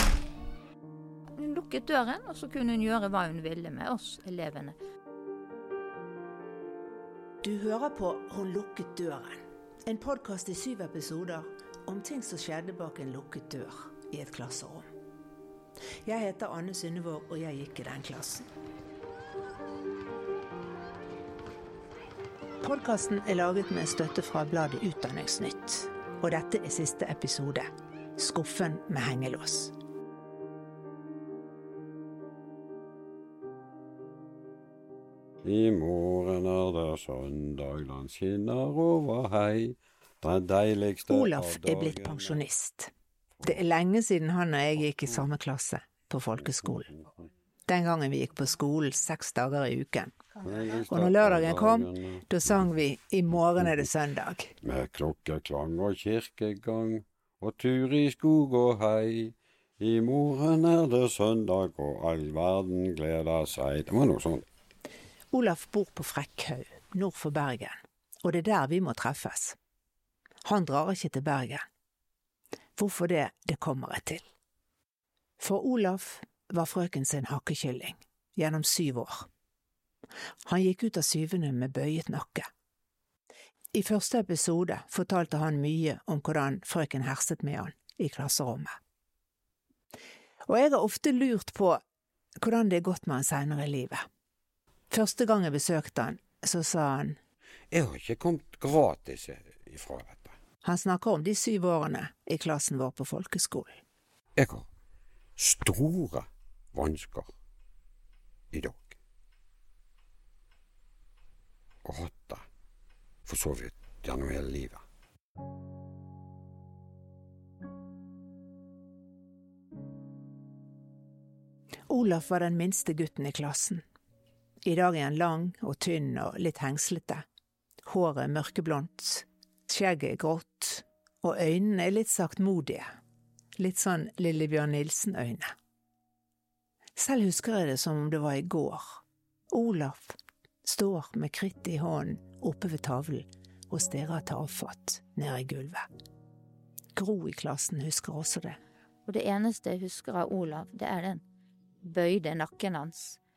Hun lukket døren, og så kunne hun gjøre hva hun ville med oss elevene. Du hører på Hun lukket døren. En podkast i syv episoder om ting som skjedde bak en lukket dør i et klasserom. Jeg heter Anne Synnevåg, og jeg gikk i den klassen. Podkasten er laget med støtte fra bladet Utdanningsnytt. Og dette er siste episode. Skuffen med hengelås. I morgen er det søndag, den skinner over hei. Den deiligste Olaf er blitt pensjonist. Det er lenge siden han og jeg gikk i samme klasse på folkeskolen. Den gangen vi gikk på skolen seks dager i uken. Og når lørdagen kom, da sang vi I morgen er det søndag. Med klokkeklang og kirkegang og tur i skog og hei. I morgen er det søndag og all verden gleder seg. Det var noe sånt. Olaf bor på Frekkhaug, nord for Bergen, og det er der vi må treffes. Han drar ikke til Bergen. Hvorfor det, det kommer jeg til. For Olaf var frøken sin hakkekylling gjennom syv år. Han gikk ut av syvende med bøyet nakke. I første episode fortalte han mye om hvordan frøken herset med han i klasserommet. Og jeg har ofte lurt på hvordan det er gått med han seinere i livet. Første gang jeg besøkte han, så sa han Jeg har ikke kommet gratis ifra dette. Han snakker om de syv årene i klassen vår på folkeskolen. Jeg har store vansker i dag. Og hatt det for så vidt gjennom hele livet. Olaf var den minste gutten i klassen. I dag er han lang og tynn og litt hengslete. Håret er mørkeblondt, skjegget grått, og øynene er litt saktmodige. Litt sånn Lillebjørn Nilsen-øyne. Selv husker jeg det som om det var i går. Olaf står med krittet i hånden oppe ved tavlen og stirrer tafatt ned i gulvet. Gro i klassen husker også det. Og det eneste jeg husker av Olav, det er den bøyde nakken hans.